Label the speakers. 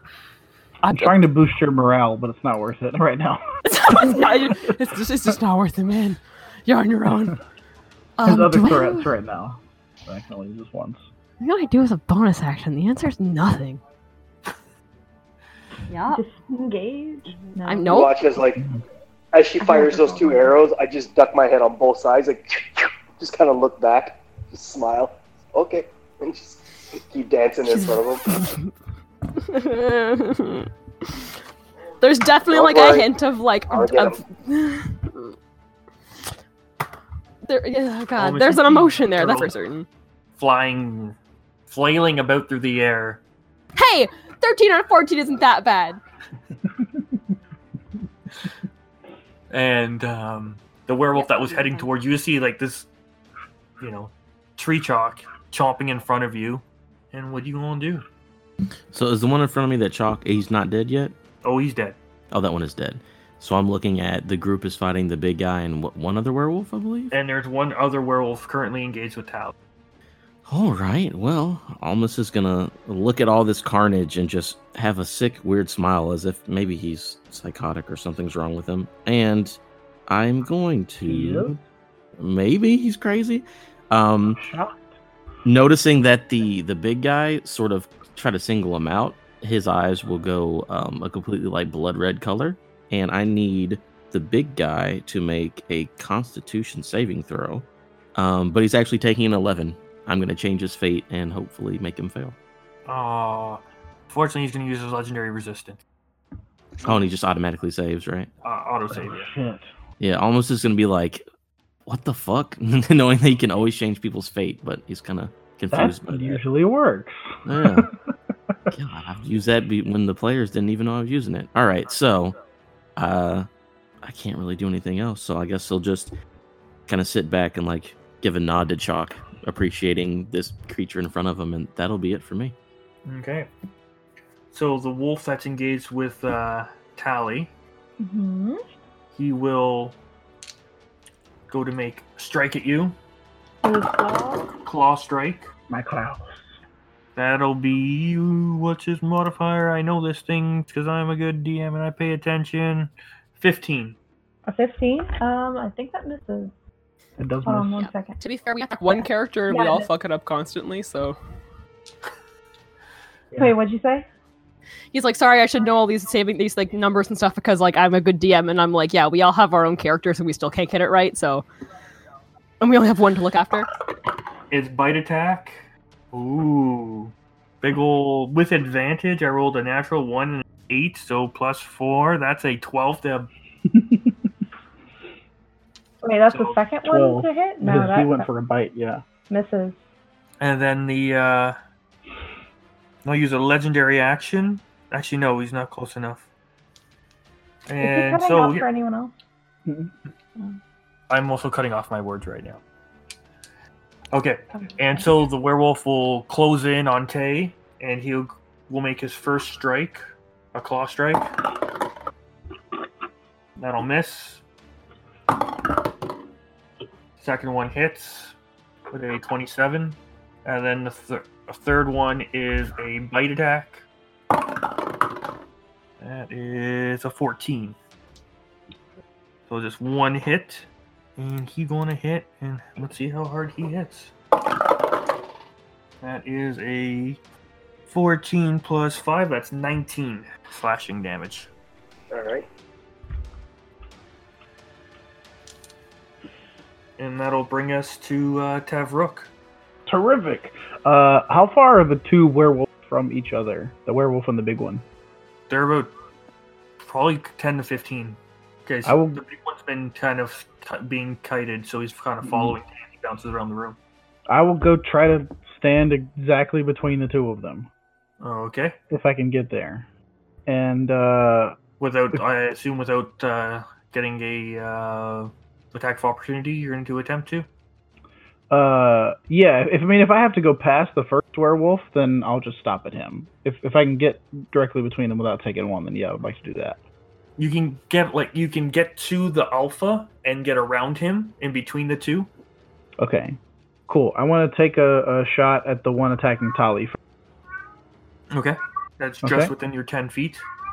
Speaker 1: I'm trying to boost your morale, but it's not worth it right now.
Speaker 2: it's, not- it's just, it's just not worth it, man. You're on your own.
Speaker 3: Oh,
Speaker 1: There's
Speaker 2: Um,
Speaker 1: other
Speaker 2: do I-
Speaker 1: threats right now. So I can only use this once.
Speaker 2: What do I do with a bonus action? The answer is nothing. Yeah.
Speaker 3: Disengage? No.
Speaker 2: I'm
Speaker 4: You
Speaker 2: no.
Speaker 4: Watch as like as she
Speaker 3: I
Speaker 4: fires
Speaker 3: don't
Speaker 4: those two arrows, I just duck my head on both sides, like just kind of look back, just smile, okay, and just keep dancing in front of them.
Speaker 2: There's definitely
Speaker 4: Don't
Speaker 2: like
Speaker 4: worry.
Speaker 2: a hint of like
Speaker 4: Oh I'll
Speaker 2: of,
Speaker 4: get
Speaker 2: there. yeah, oh God,
Speaker 5: Almost
Speaker 2: there's an
Speaker 5: empty
Speaker 2: emotion there. That's
Speaker 5: turtle.
Speaker 2: for certain.
Speaker 5: Flying, flailing about through the air.
Speaker 2: Hey, 13 out of 14 isn't that bad.
Speaker 5: and um, the werewolf that was heading towards you. You see, like this, you know, tree chalk chomping in front of you. And what do you want to do?
Speaker 6: So is the one in front of me that chalk? He's not dead yet.
Speaker 5: Oh, he's dead.
Speaker 6: Oh, that one is dead. So I'm looking at the group is fighting the big guy and what, one other werewolf, I believe.
Speaker 5: And there's one other werewolf currently engaged with Tal.
Speaker 6: All right. Well, Almus is gonna look at all this carnage and just have a sick, weird smile, as if maybe he's psychotic or something's wrong with him. And I'm going to
Speaker 1: Yeah.
Speaker 6: maybe he's crazy. Um,
Speaker 1: Shocked.
Speaker 6: noticing that the the big guy sort of try to single him out his eyes will go um, a completely like blood red color and i need the big guy to make a constitution saving throw um, but he's actually taking an 11 i'm going to change his fate and hopefully make him fail
Speaker 5: Uh, fortunately, he's going to use his legendary resistance.
Speaker 6: oh and he just automatically saves right
Speaker 5: Uh, auto save.
Speaker 1: Oh,
Speaker 5: yeah.
Speaker 1: shit.
Speaker 6: yeah almost is going to be like what the fuck knowing that he can always change people's fate but he's kind of confused by
Speaker 1: That
Speaker 6: that.
Speaker 1: usually works.
Speaker 6: Yeah. God, I've used that be- when the players didn't even know I was using it. All right, so uh, I can't really do anything else. So I guess they'll just kind of sit back and like give a nod to Chalk, appreciating this creature in front of them, and that'll be it for me.
Speaker 5: Okay. So the wolf that's engaged with uh, Tally,
Speaker 3: Mhm.
Speaker 5: he will go to make strike at you,
Speaker 3: Please roll.
Speaker 5: claw strike.
Speaker 1: My cloud.
Speaker 5: That'll be you. What's his modifier? I know this thing because I'm a good DM and I pay attention. 15.
Speaker 3: A 15? Um, I think that misses.
Speaker 1: It does
Speaker 3: Hold on
Speaker 1: miss.
Speaker 3: one
Speaker 2: Yeah.
Speaker 3: second.
Speaker 2: To be fair, we have one character and we
Speaker 3: Yeah.
Speaker 2: all fuck it up constantly, so
Speaker 1: Yeah.
Speaker 3: Wait, what'd you say?
Speaker 2: He's like, sorry, I should know all these saving these like numbers and stuff because like I'm a good DM and I'm like, yeah, we all have our own characters and we still can't get it right, so and we only have one to look after.
Speaker 5: It's bite attack. Ooh. Big ol' with advantage. I rolled a natural one and an eight, so plus four. That's a twelve to
Speaker 3: Wait, that's the
Speaker 5: So,
Speaker 3: second
Speaker 1: twelve.
Speaker 3: one to hit? No,
Speaker 1: Because
Speaker 3: that
Speaker 1: he went for a bite, yeah.
Speaker 3: misses.
Speaker 5: and then the uh I'll use a legendary action. Actually no, he's not close enough.
Speaker 3: Is he
Speaker 5: And
Speaker 3: cutting
Speaker 5: so
Speaker 3: off for anyone else?
Speaker 5: I'm also cutting off my words right now. Okay. And so the werewolf will close in on Tay, and he'll will make his first strike, a claw strike. That'll miss. Second one hits with a 27, and then the thir- the third one is a bite attack. That is a 14. So just one hit, and he gonna hit, and let's see how hard he hits. That is a 14 plus 5, that's 19 slashing damage.
Speaker 4: All right.
Speaker 5: And that'll bring us to uh, Tavrook.
Speaker 1: Terrific. Uh, how far are the two werewolves from each other? The werewolf and the big one.
Speaker 5: They're about probably 10 to 15. Okay, so
Speaker 1: I will-
Speaker 5: the big one's been kind of ki- being kited, so he's kind of
Speaker 1: Mhm.
Speaker 5: following him. He bounces around the room.
Speaker 1: I will go try to stand exactly between the two of them
Speaker 5: Okay.
Speaker 1: if I can get there. And uh,
Speaker 5: Without, I assume, without uh, getting a uh, attack of opportunity, you're going to attempt to?
Speaker 1: uh, yeah, if I mean if I have to go past the first werewolf, then I'll just stop at him. If if I can get directly between them without taking one, then yeah, I would like to do that.
Speaker 5: you can get like you can get to the alpha and get around him in between the two
Speaker 1: Okay, cool. I want to take a, a shot at the one attacking Tali.
Speaker 5: okay that's
Speaker 1: Okay.
Speaker 5: just within your 10 feet